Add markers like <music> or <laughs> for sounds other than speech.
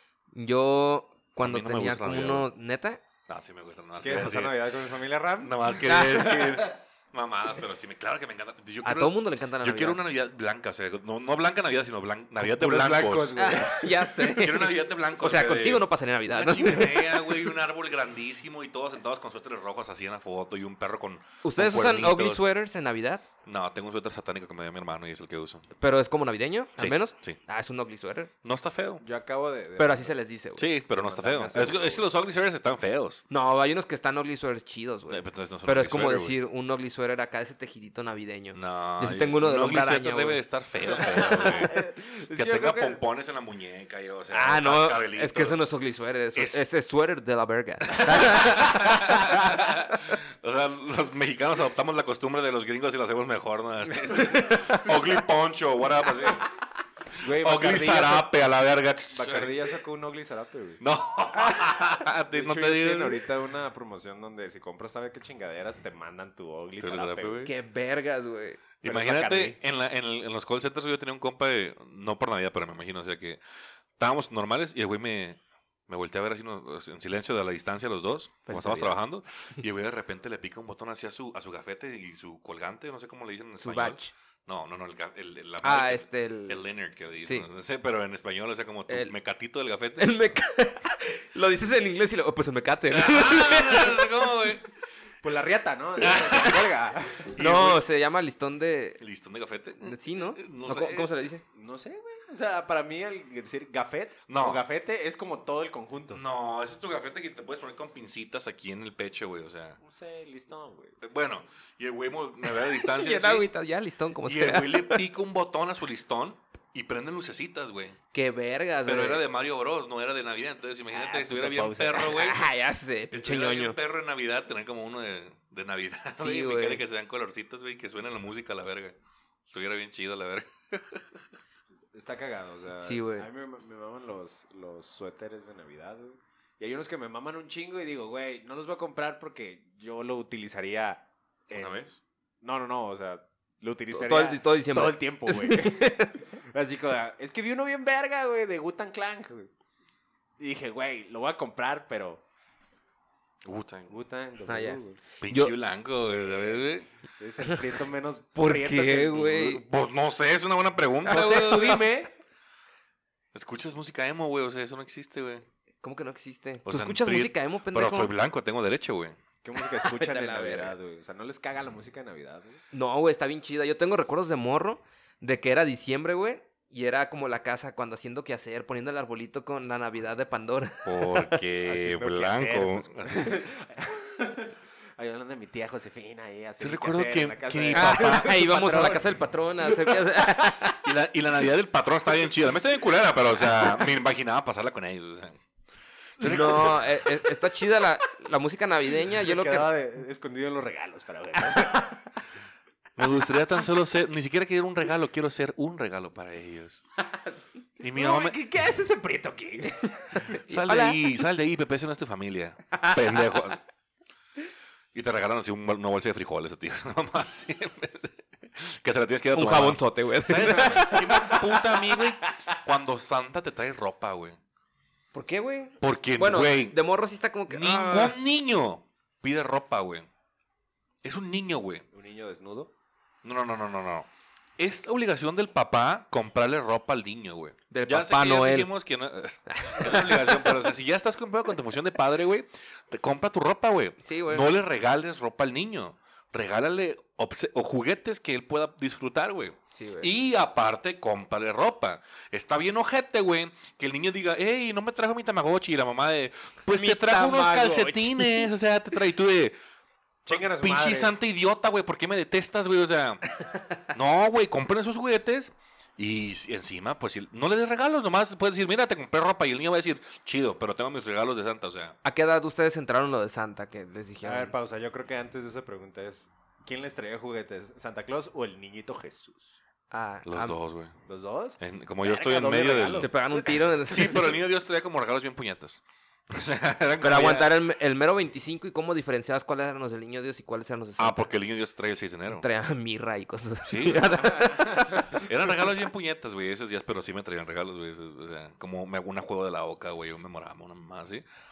Yo, cuando no me tenía gusta la como Navidad, uno. ¿Neta? No, "Ah, sí me gusta. Nomás ¿Quieres quería pasar decir- Navidad con mi familia Ram? <laughs> nomás quería decir mamadas, pero sí, me, claro que me encanta. Yo A quiero- todo mundo le encanta la Navidad. Yo quiero una Navidad blanca, o sea, no, no blanca Navidad, sino blan- Navidad de Puros blancos. güey. Ah, <laughs> ya sé. Quiero una Navidad de blancos. O sea, güey, de- contigo no pasaré Navidad. Una ¿no? chimenea, güey, un árbol grandísimo y todos sentados con suéteres rojos así en la foto y un perro con... ¿Ustedes con usan ugly cuernitos. sweaters en Navidad? No, tengo un suéter satánico que me dio mi hermano y es el que uso. ¿Pero es como navideño, al Sí, menos? Sí. Ah, es un ugly sweater. No está feo. Yo acabo de... de- Pero <laughs> <laughs> así se les dice, güey. Sí, pero no está feo. Es, Mandarme a hacer es que los ugly sweaters están feos. No, hay unos que están ugly sweaters chidos, güey. Eh, pero Eh, entonces no son Pero ugly es como sweater, decir un ugly sweater acá, ese tejidito navideño. güey. No. Yo sí tengo uno un del ugly hombre araña, sweater güey. debe de <laughs> estar feo, feo, güey. Es que yo tenga creo que- pompones en la muñeca y, o sea, ah, no. cascabelitos. Es que eso no es ugly sweater. Eso, Es- Ese es sweater de la <laughs> verga. <laughs> O sea, los mexicanos adoptamos la costumbre de los gringos y lo hacemos <laughs> mejor, ¿no? Ugly poncho, what up, así. Güey, Ugly Bacardí ya zarape, a la verga. sacó- Bacardí ya sacó un Ugly Zarape, güey. No, <laughs> De no hecho, te ellos tienen digo. ahorita una promoción donde si compras sabe qué chingaderas te mandan tu Ugly Tú eres Zarape, zarape, güey. güey. Qué vergas, güey. Pero es Imagínate, Bacardí. en, la- en, el- en los call centers güey, yo tenía un compa, de- no por Navidad, pero me imagino, o sea que estábamos normales y el güey me, me volteé a ver así nos- en silencio de la distancia los dos, Feliz como estábamos Navidad. trabajando, <laughs> y el güey de repente le pica un botón así a su, a su gafete y su colgante, no sé cómo le dicen en Su español. batch. No, no, no, el, ga- el, el- la Ah, marca. este, el... El El, Leonard que le dicen. Sí. No sé, pero en español, o sea, como tu El- mecatito del gafete. meca... <laughs> lo dices en inglés y lo... oh, pues el mecate. Ah, ¿Cómo, güey? Pues la riata, ¿no? <laughs> Huelga. no, se llama listón de... ¿El ¿Listón de gafete? Sí, ¿no? No ¿O cómo- sé. ¿Cómo se le dice? No sé, güey. O sea, para mí el decir gafet No. o gafete es como todo el conjunto. No, ese es tu gafete que te puedes poner con pincitas aquí en el pecho, güey, o sea. No sé, listón, güey. Bueno, y el güey mo- <laughs> me ve a distancia. Y el así, agüita, ya listón, como y el sea. güey le pica un botón a su listón y prenden lucecitas, güey. Qué vergas, Pero güey. era de Mario Bros, no era de Navidad. Entonces, imagínate, Ah, si estuviera puta bien pausa. perro, <laughs> güey. <laughs> Ah, ya sé, pinche Estuviera bien ñoño. perro en Navidad, tener como uno de, de Navidad, <laughs> Sí, güey. y güey. fíjate que sean colorcitos, güey, que suene la música a la verga. Estuviera bien chido, la verga. Está cagado, o sea. Sí, güey. A mí me, me maman los, los suéteres de Navidad, güey. Y hay unos que me maman un chingo y digo, güey, no los voy a comprar porque yo lo utilizaría. en- ¿Una vez? No, no, no, o sea, lo utilizaría Todo el, todo diciembre. todo el tiempo, güey. <laughs> Así como, es que vi uno bien verga, güey, de Gutan Clank, güey. Y dije, güey, lo voy a comprar, pero Puta, Gutan, Ah, ya. pinche Yo- blanco, güey. la verga. es el prieto menos <laughs> ¿Por prieto qué, que- güey? Pues no sé, es una buena pregunta, No sé, Ah, güey. tú dime. <laughs> Escuchas música emo, güey, o sea, eso no existe, güey. ¿Cómo que no existe? ¿Tú O sea, escuchas estoy- música emo, Pero pendejo? soy blanco, tengo derecho, güey. ¿Qué música escuchan <laughs> Vete a en la Navidad, verga. güey? O sea, ¿no les caga la música de Navidad, güey? No, güey, está bien chida. Yo tengo recuerdos de morro de que era diciembre, güey. Y era como la casa cuando haciendo qué hacer, poniendo el arbolito con la Navidad de <laughs> Pandora. Porque Haciendo qué Eh, blanco. hacer, pues. <laughs> Ahí hablando de mi tía Josefina, ahí así. Yo qué recuerdo hacer que- en la casa que de- mi <laughs> Ah, papá- <laughs> Ahí vamos a la patrón. casa del patrón a hacer qué <laughs> hacer. y, la, y la Navidad del patrón está bien chida. Me está bien culera, pero, o sea, me imaginaba pasarla con ellos, o sea. No, eh, eh, está chida la, la música navideña. Yo Me lo que... quedaba de- escondido en los regalos <laughs> para ver. Me gustaría tan solo ser, ni siquiera quiero un regalo, quiero ser un regalo para <laughs> ellos. Y mi No, mamá, me- ¿qué, ¿Qué hace ese prieto aquí? <laughs> sal de Hola. ahí, sal de ahí, Pepe, eso no es tu familia. Pendejo. <laughs> Y te regalan así un bol- una bolsa de frijoles a ti. <laughs> Mamá, así, que te la tienes que dar a Un tu mamá. jabonzote, güey. ¿Sabes? Qué mal puta a mí, güey. Cuando Santa te trae ropa, güey. ¿Por qué, güey? Porque, Bueno, güey, de morro sí está como que... ningún ah. niño pide ropa, güey. Es un niño, güey. ¿Un niño desnudo? No, no, no, no, no, no. Es obligación del papá comprarle ropa al niño, güey. Del Ya sé Papá que ya Noel. dijimos que no- <laughs> es una obligación, pero o sea, si ya estás comprado con tu emoción de padre, güey, te compra tu ropa, güey. Sí, güey. No le regales ropa al niño. Regálale obse- o juguetes que él pueda disfrutar, güey. Sí, güey. Y aparte, cómprale ropa. Está bien ojete, güey, que el niño diga, hey, no me trajo mi Tamagotchi. Y la mamá de, pues Mi te trajo unos Tamagotchi. calcetines. O sea, te trae y tú de, Chingan a su pinche madre. santa idiota, güey, ¿por qué me detestas, güey? O sea, no, güey, compren esos juguetes. Y si- encima, pues, si no le des regalos, nomás puedes decir, mira, te compré ropa. Y el niño va a decir, chido, pero tengo mis regalos de santa, o sea. ¿A qué edad ustedes entraron en lo de Santa que les dijeron? A ver, pausa. Yo creo que antes de esa pregunta es: ¿quién les traía juguetes? ¿Santa Claus o el niñito Jesús? a- Los a- dos, güey. ¿Los dos? Eh. En- Como yo Verga, estoy en doble medio regalo. del... "Ah, Se pegan un tiro. en el- Sí, pero el niño Dios traía como regalos bien puñetas. <laughs> O sea, eran como Pero ya- aguantar el, el mero 25 y cómo diferenciabas cuáles eran los del niño Dios y cuáles eran los de pues, Ah, porque el niño Dios trae el 6 de enero. Traía <laughs> mirra y cosas así. Sí, güey. Eran regalos bien puñetas, güey, esos días, pero sí me traían regalos, güey. esos, o sea, como me hago una juego de la boca, güey, un memorama, una mamá así.